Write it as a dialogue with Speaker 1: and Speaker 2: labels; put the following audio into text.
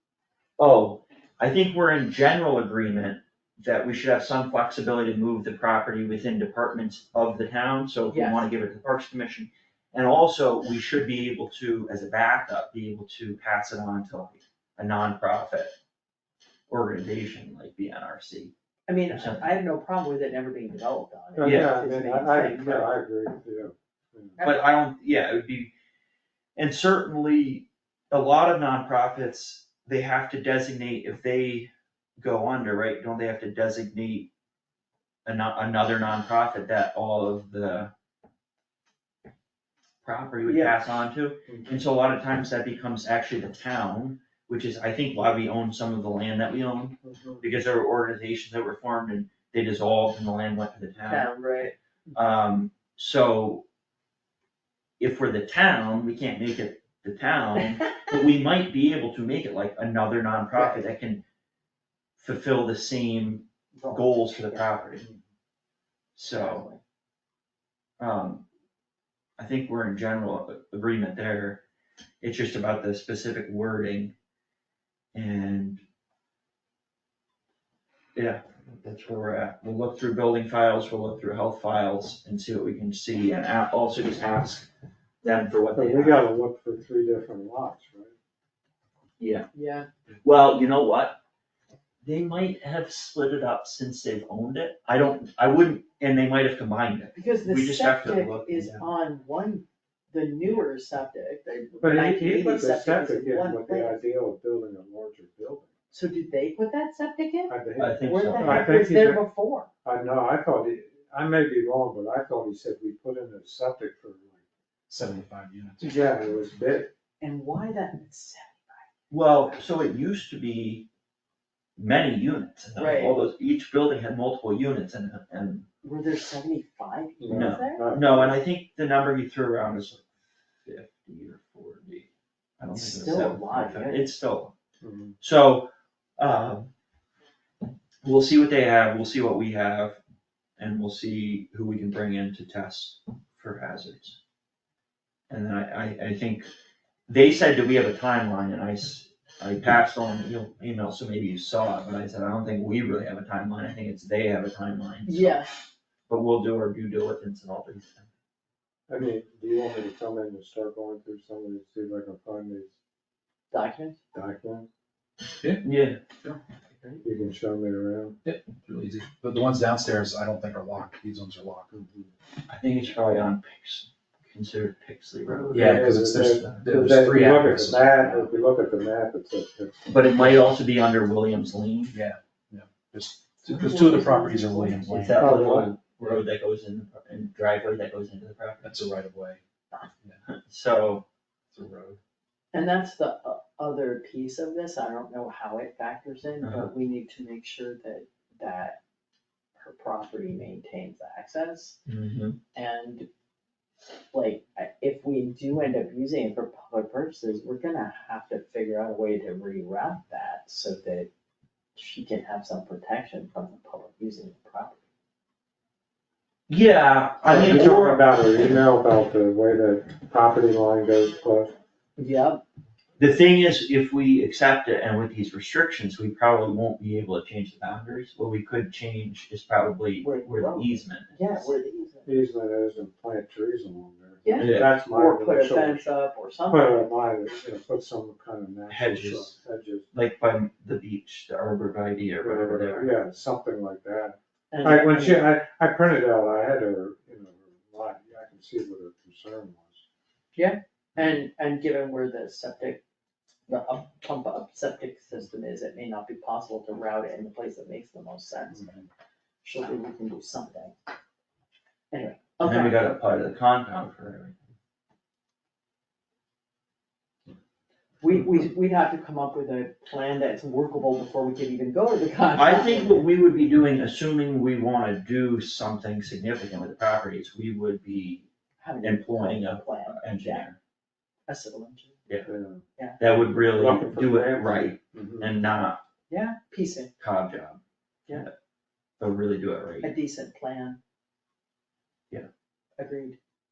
Speaker 1: Oh, I think we're in general agreement that we should have some flexibility to move the property within departments of the town, so if we
Speaker 2: Yes.
Speaker 1: wanna give it to the Parks Commission. And also, we should be able to, as a backup, be able to pass it on to like a nonprofit organization like the NRC.
Speaker 2: I mean,
Speaker 1: Or something.
Speaker 2: I have no problem with it never being developed on
Speaker 1: Yeah,
Speaker 2: it.
Speaker 1: Yeah.
Speaker 2: It's
Speaker 3: I
Speaker 2: his
Speaker 3: mean, I,
Speaker 2: main
Speaker 3: I,
Speaker 2: thing,
Speaker 3: Uh, yeah,
Speaker 2: but-
Speaker 3: I agree, yeah.
Speaker 1: But I don't, yeah, it would be, and certainly, a lot of nonprofits, they have to designate if they go under, right? Don't they have to designate ano- another nonprofit that all of the property would
Speaker 2: Yeah.
Speaker 1: pass on to? And so a lot of times that becomes actually the town, which is, I think, why we own some of the land that we own. Because there were organizations that were formed and they dissolved and the land went to the town.
Speaker 2: Yeah, right,
Speaker 1: Um, so if we're the town, we can't make it the town, but we might be able to make it like another nonprofit that can fulfill the same goals for the property. So, um, I think we're in general a- agreement there. It's just about the specific wording and yeah, that's where we're at. We'll look through building files, we'll look through health files and see what we can see and a- also just ask them for what
Speaker 3: But
Speaker 1: they
Speaker 3: we
Speaker 1: have.
Speaker 3: gotta look for three different lots, right?
Speaker 2: yeah,
Speaker 1: Well, you know what? They might have split it up since they've owned it. I don't, I wouldn't, and they might have combined it.
Speaker 2: because the
Speaker 1: We just have to
Speaker 2: septic
Speaker 1: look
Speaker 2: is
Speaker 1: and-
Speaker 2: on one, the newer septic, the
Speaker 3: But it-
Speaker 2: nineteen
Speaker 3: it,
Speaker 2: eighty
Speaker 3: but the
Speaker 2: septic
Speaker 3: septic
Speaker 2: is in
Speaker 3: is
Speaker 2: one
Speaker 3: what the
Speaker 2: place.
Speaker 3: ideal of building a larger building.
Speaker 2: So did they put that septic in?
Speaker 3: I think,
Speaker 1: I think
Speaker 2: Where the
Speaker 1: so.
Speaker 3: I
Speaker 2: heck
Speaker 3: think
Speaker 2: was
Speaker 3: he
Speaker 2: there
Speaker 3: did.
Speaker 2: before?
Speaker 3: I know, I thought he, I may be wrong, but I thought he said we put in a septic for like,
Speaker 4: seventy-five units.
Speaker 3: yeah, it was big.
Speaker 2: And why that septic?
Speaker 1: Well, so it used to be many units, in them.
Speaker 2: Right.
Speaker 1: all those, each building had multiple units in it, and,
Speaker 2: Were there seventy-five
Speaker 3: you
Speaker 2: units
Speaker 3: know,
Speaker 2: there?
Speaker 3: not-
Speaker 1: no, and I think the number you threw around is like fifty or forty. I don't think
Speaker 2: It's
Speaker 1: it was
Speaker 2: still a
Speaker 1: seven,
Speaker 2: lot,
Speaker 1: five,
Speaker 2: yeah.
Speaker 1: It's still,
Speaker 3: Mhm.
Speaker 1: so, um, we'll see what they have, we'll see what we have, and we'll see who we can bring in to test for hazards. And then I, I, I think, they said, do we have a timeline, and I s- I passed on the e- email, so maybe you saw it, but I said, I don't think we really have a timeline, I think it's they have a timeline. so-
Speaker 2: Yeah,
Speaker 1: But we'll do our due diligence and all these things.
Speaker 3: I mean, do you want me to come in and start going through some of these, see if I can find these
Speaker 2: documents,
Speaker 3: documents?
Speaker 1: Yeah.
Speaker 3: You can show me around.
Speaker 4: Real easy. But the ones downstairs, I don't think are locked. These ones are locked.
Speaker 1: I think it's probably on Pix, considered Pixley Road.
Speaker 4: Yeah, because it's, there's,
Speaker 3: Because
Speaker 4: there's
Speaker 3: if
Speaker 4: three
Speaker 3: you look at
Speaker 4: addresses.
Speaker 3: the map, if you look at the map, it says it's
Speaker 1: But it might also be under Williams Lane,
Speaker 4: There's- Because two of the properties are Williams
Speaker 1: it's
Speaker 4: Lane.
Speaker 1: that
Speaker 3: Oh,
Speaker 1: little road that goes in, and driveway that goes into the property,
Speaker 4: That's a right of way.
Speaker 1: so.
Speaker 4: It's a road.
Speaker 2: and that's the o- other piece of this, I don't know how it factors in,
Speaker 1: Uh-huh.
Speaker 2: but we need to make sure that, that her property maintains access.
Speaker 1: Mm-hmm.
Speaker 2: And like, I- if we do end up using it for public purposes, we're gonna have to figure out a way to reroute that so that she can have some protection from the public using the property.
Speaker 1: Yeah, I
Speaker 3: You're
Speaker 1: mean,
Speaker 3: talking
Speaker 1: or
Speaker 3: about her email about the way the property line goes plus.
Speaker 2: Yep,
Speaker 1: the thing is, if we accept it and with these restrictions, we probably won't be able to change the boundaries, what we could change is probably
Speaker 2: Where-
Speaker 1: where the easement is.
Speaker 2: yeah, where the easement.
Speaker 3: easement is and plant trees along there.
Speaker 2: Yeah.
Speaker 1: Yeah.
Speaker 3: That's my
Speaker 2: Or put a
Speaker 3: initial.
Speaker 2: fence up or
Speaker 3: Put
Speaker 2: something,
Speaker 3: a line, you know, put some kind of natural.
Speaker 1: Hedges.
Speaker 3: shrub, Hedges,
Speaker 1: Like by the beach, the arborvitae or whatever they are.
Speaker 3: yeah, something like that.
Speaker 2: and
Speaker 3: Like when she, I, I printed out, I had her, you know, her line, I can see what her concern was.
Speaker 2: And, and given where the septic, the up, pump up septic system is, it may not be possible to route it in the place that makes the most sense. She'll do, we can do something. Anyway,
Speaker 1: And then we
Speaker 2: okay,
Speaker 1: gotta apply to the compound for everything.
Speaker 2: we, we, we'd have to come up with a plan that's workable before we could even go to the contract.
Speaker 1: I think what we would be doing, assuming we wanna do something significant with the properties, we would be
Speaker 2: Having a
Speaker 1: employing a
Speaker 2: Plan,
Speaker 1: a engineer.
Speaker 2: a civil engineer,
Speaker 3: Yeah.
Speaker 1: That would really
Speaker 3: Looking for
Speaker 1: do it
Speaker 3: grants.
Speaker 1: right
Speaker 3: Mhm.
Speaker 1: and not
Speaker 2: yeah, piecing,
Speaker 1: cob job.
Speaker 2: Yeah.
Speaker 1: But really do it
Speaker 2: a
Speaker 1: right.
Speaker 2: decent plan.
Speaker 1: Yeah.
Speaker 2: Agreed.